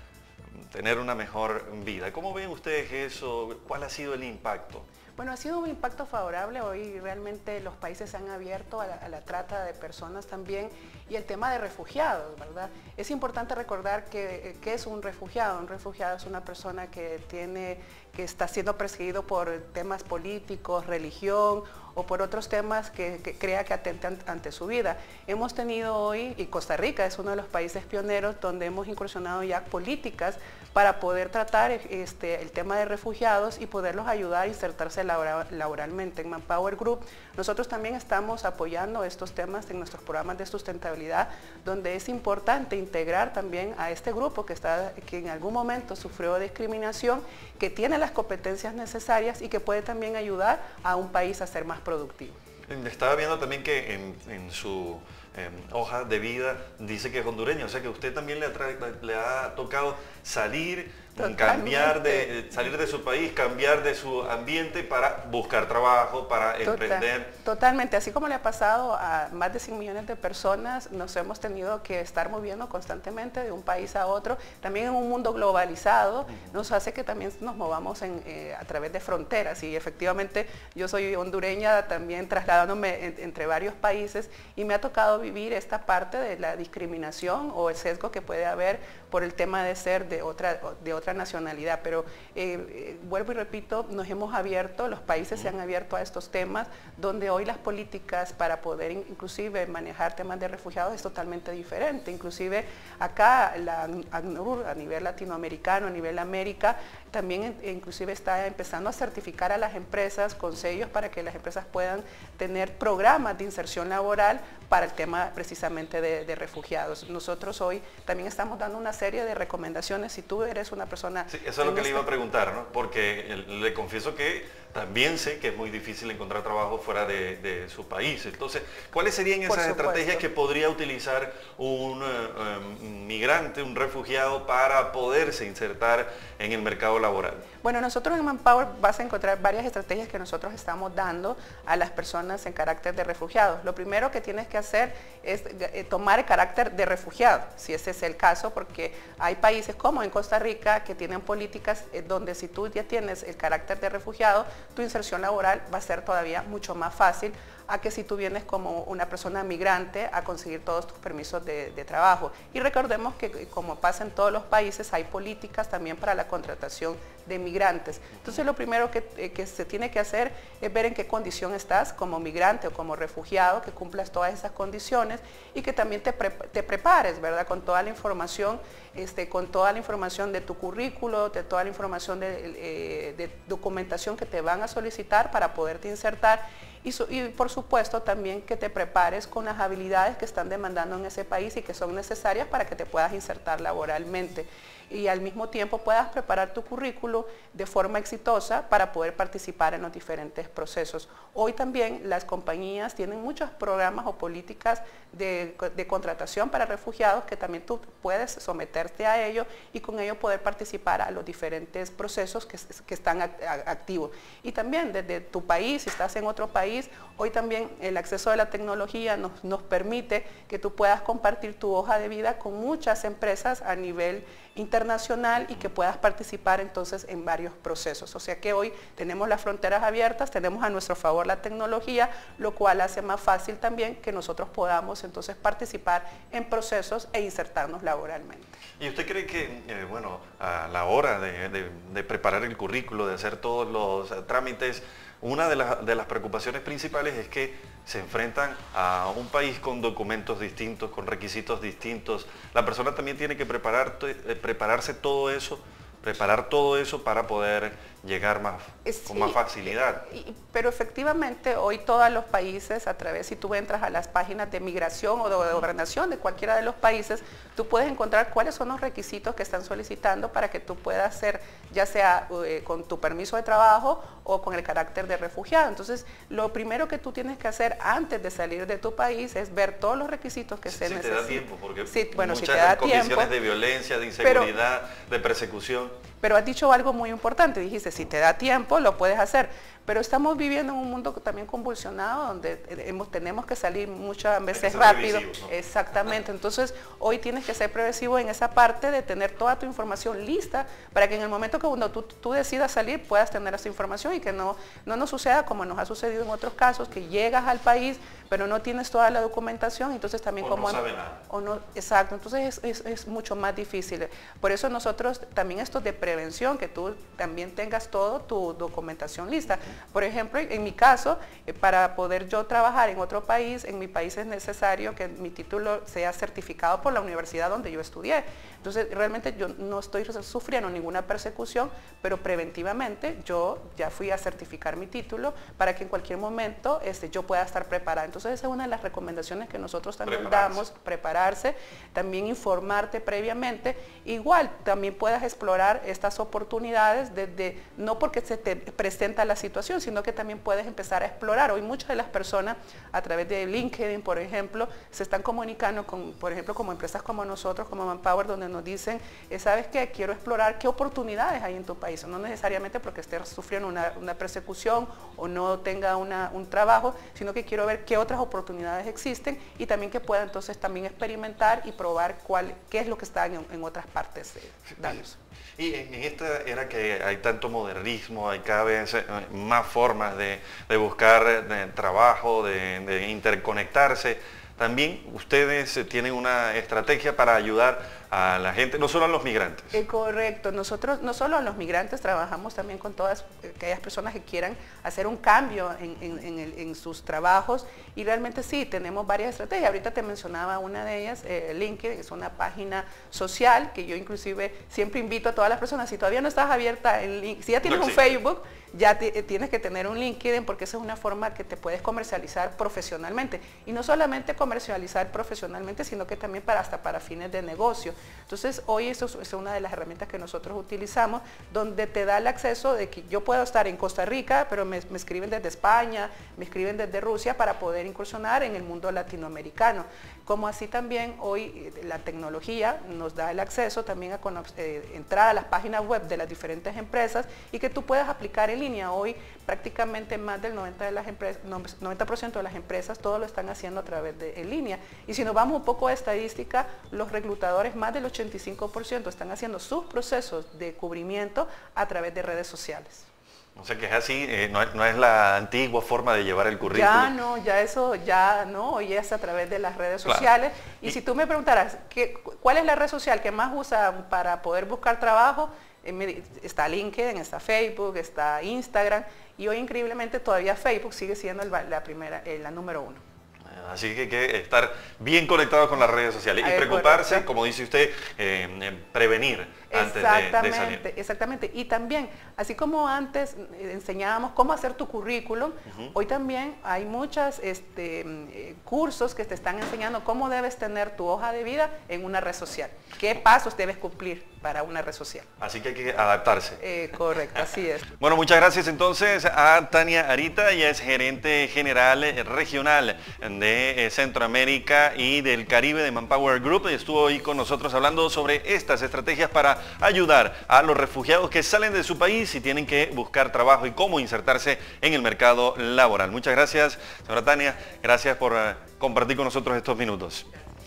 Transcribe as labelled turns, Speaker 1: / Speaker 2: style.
Speaker 1: tener una mejor vida. ¿Cómo ven ustedes eso? ¿Cuál ha sido el impacto?
Speaker 2: Bueno, ha sido un impacto favorable. Hoy realmente los países se han abierto a la, trata de personas también y el tema de refugiados, ¿verdad? Es importante recordar que, que, es un refugiado. Un refugiado es una persona que tiene que está siendo perseguido por temas políticos, religión o por otros temas que, crea que atentan ante su vida. Hemos tenido hoy, y Costa Rica es uno de los países pioneros donde hemos incursionado ya políticas para poder tratar este, el tema de refugiados y poderlos ayudar a insertarse laboralmente. En Manpower Group nosotros también estamos apoyando estos temas en nuestros programas de sustentabilidad, donde es importante integrar también a este grupo que, está, que en algún momento sufrió discriminación, que tiene las competencias necesarias y que puede también ayudar a un país a ser más productivo.
Speaker 1: Estaba viendo también que en, su em, hoja de vida dice que es hondureño, o sea que usted también le ha tocado salir cambiar de eh, salir de su país, cambiar de su ambiente para buscar trabajo, para emprender.
Speaker 2: Totalmente, así como le ha pasado a más de 100 millones de personas, nos hemos tenido que estar moviendo constantemente de un país a otro, también en un mundo globalizado, nos hace que también nos movamos eh, a través de fronteras. Y efectivamente yo soy hondureña también trasladándome entre varios países y me ha tocado vivir esta parte de la discriminación o el sesgo que puede haber por el tema de ser de otra, de otra nacionalidad. Pero eh, eh, vuelvo y repito, nos hemos abierto, los países se han abierto a estos temas, donde hoy las políticas para poder inclusive manejar temas de refugiados es totalmente diferente. Inclusive acá la ACNUR a nivel latinoamericano, a nivel América, también inclusive está empezando a certificar a las empresas con sellos para que las empresas puedan tener programas de inserción laboral para el tema precisamente de, refugiados. Nosotros hoy también estamos dando una serie de recomendaciones. Si tú eres una persona...
Speaker 1: Sí, eso es lo que le iba a preguntar, ¿no? Porque le confieso que también sé que es muy difícil encontrar trabajo fuera de, su país. Entonces, ¿cuáles serían esas estrategias que podría utilizar un eh, em, migrante, un refugiado para poderse insertar en el mercado laboral?
Speaker 2: Bueno, nosotros en Manpower vas a encontrar varias estrategias que nosotros estamos dando a las personas en carácter de refugiados. Lo primero que tienes que hacer es eh, tomar el carácter de refugiado, si ese es el caso, porque hay países como en Costa Rica que tienen políticas eh, donde si tú ya tienes el carácter de refugiado, tu inserción laboral va a ser todavía mucho más fácil a que si tú vienes como una persona migrante a conseguir todos tus permisos de, trabajo. Y recordemos que como pasa en todos los países, hay políticas también para la contratación de migrantes. Entonces lo primero eh, que, se tiene que hacer es ver en qué condición estás como migrante o como refugiado, que cumplas todas esas condiciones y que también te, prepares, ¿verdad? Con toda la información, este, con toda la información de tu currículo, de toda la información de, eh, de documentación que te van a solicitar para poderte insertar y, por supuesto también que te prepares con las habilidades que están demandando en ese país y que son necesarias para que te puedas insertar laboralmente y al mismo tiempo puedas preparar tu currículo de forma exitosa para poder participar en los diferentes procesos. Hoy también las compañías tienen muchos programas o políticas de, contratación para refugiados que también tú puedes someterte a ello y con ello poder participar a los diferentes procesos que, están activos. Y también desde tu país, si estás en otro país, hoy también el acceso a la tecnología nos, nos permite que tú puedas compartir tu hoja de vida con muchas empresas a nivel internacional y que puedas participar entonces en varios procesos. O sea que hoy tenemos las fronteras abiertas, tenemos a nuestro favor la tecnología, lo cual hace más fácil también que nosotros podamos entonces participar en procesos e insertarnos laboralmente.
Speaker 1: ¿Y usted cree que, eh, bueno, a la hora de, preparar el currículo, de hacer todos los trámites, una de, las preocupaciones principales es que se enfrentan a un país con documentos distintos, con requisitos distintos. La persona también tiene que eh, prepararse todo eso preparar todo eso para poder llegar más, con más facilidad.
Speaker 2: pero efectivamente hoy todos los países, a través, si tú entras a las páginas de migración o de gobernación de cualquiera de los países, tú puedes encontrar cuáles son los requisitos que están solicitando para que tú puedas ser, ya sea eh, con tu permiso de trabajo o con el carácter de refugiado. Entonces, lo primero que tú tienes que hacer antes de salir de tu país es ver todos los requisitos que se necesitan.
Speaker 1: Si te da tiempo, porque
Speaker 2: bueno, muchas si te da
Speaker 1: condiciones de violencia, de inseguridad, de persecución.
Speaker 2: Pero has dicho algo muy importante, dijiste, si te da tiempo, lo puedes hacer. Pero estamos viviendo en un mundo también convulsionado, donde hemos, tenemos que salir muchas veces rápido. Exactamente. Entonces, hoy tienes que ser previsivo en esa parte de tener toda tu información lista para que en el momento que cuando tú, decidas salir puedas tener esa información y que no, no nos suceda como nos ha sucedido en otros casos, que llegas al país pero no tienes toda la documentación, entonces también como...
Speaker 1: No sabe nada.
Speaker 2: O no, exacto, entonces es, mucho más difícil. Por eso nosotros también esto de prevención, que tú también tengas toda tu documentación lista. Por ejemplo, en mi caso, eh, para poder yo trabajar en otro país, en mi país es necesario que mi título sea certificado por la universidad donde yo estudié. Entonces, realmente yo no estoy sufriendo ninguna persecución, pero preventivamente yo ya fui a certificar mi título para que en cualquier momento este, yo pueda estar preparada. Entonces, esa es una de las recomendaciones que nosotros también damos, prepararse, también informarte previamente. Igual, también puedas explorar estas oportunidades desde, no porque se te presenta la situación, sino que también puedes empezar a explorar. Hoy muchas de las personas a través de LinkedIn, por ejemplo, se están comunicando con, por ejemplo, como empresas como nosotros, como Manpower, donde nos dicen, eh, ¿sabes qué? Quiero explorar qué oportunidades hay en tu país, no necesariamente porque estés sufriendo una, persecución o no tenga un trabajo, sino que quiero ver qué otras oportunidades existen y también que pueda entonces también experimentar y probar cuál, qué es lo que está en, otras partes de daños.
Speaker 1: Y en esta era que hay tanto modernismo, hay cada vez eh, más formas de, buscar eh, trabajo, de interconectarse, también ustedes tienen una estrategia para ayudar a la gente, no solo a los migrantes.
Speaker 2: Eh, correcto, nosotros no solo a los migrantes, trabajamos también con todas aquellas personas que quieran hacer un cambio en, sus trabajos y realmente sí, tenemos varias estrategias. Ahorita te mencionaba una de ellas, eh, LinkedIn, es una página social que yo inclusive siempre invito a todas las personas, si todavía no estás abierta, en, si ya tienes un Facebook, ya eh, tienes que tener un LinkedIn porque esa es una forma que te puedes comercializar profesionalmente. Y no solamente comercializar profesionalmente, sino que también para, hasta para fines de negocio. Entonces, hoy eso es una de las herramientas que nosotros utilizamos, donde te da el acceso de que yo puedo estar en Costa Rica, pero me, escriben desde España, me escriben desde Rusia para poder incursionar en el mundo latinoamericano. Como así también hoy eh, la tecnología nos da el acceso también a eh, entrar a las páginas web de las diferentes empresas y que tú puedas aplicar en línea. Hoy prácticamente más del 90%, de las, empresas, 90 de las empresas todo lo están haciendo a través de en línea. Y si nos vamos un poco a estadística, los reclutadores más del 85% están haciendo sus procesos de cubrimiento a través de redes sociales.
Speaker 1: O sea que es así, eh, no, es, la antigua forma de llevar el currículum.
Speaker 2: Ya no, ya eso, ya no, hoy es a través de las redes sociales. Y, si tú me preguntaras, ¿qué, ¿cuál es la red social que más usan para poder buscar trabajo? Eh, está LinkedIn, está Facebook, está Instagram y hoy increíblemente todavía Facebook sigue siendo la primera, eh, la número uno.
Speaker 1: Así que hay que estar bien conectados con las redes sociales y preocuparse, como dice usted, eh, prevenir antes de, salir.
Speaker 2: Exactamente. Y también, así como antes eh, enseñábamos cómo hacer tu currículum, hoy también hay muchos este, eh, cursos que te están enseñando cómo debes tener tu hoja de vida en una red social. ¿Qué pasos debes cumplir para una red social?
Speaker 1: Así que hay que adaptarse.
Speaker 2: Eh, correcto, así es.
Speaker 1: bueno, muchas gracias entonces a Tania Arita, ella es gerente general regional de Centroamérica y del Caribe de Manpower Group y estuvo hoy con nosotros hablando sobre estas estrategias para ayudar a los refugiados que salen de su país y tienen que buscar trabajo y cómo insertarse en el mercado laboral. Muchas gracias, señora Tania. Gracias por eh, compartir con nosotros estos minutos.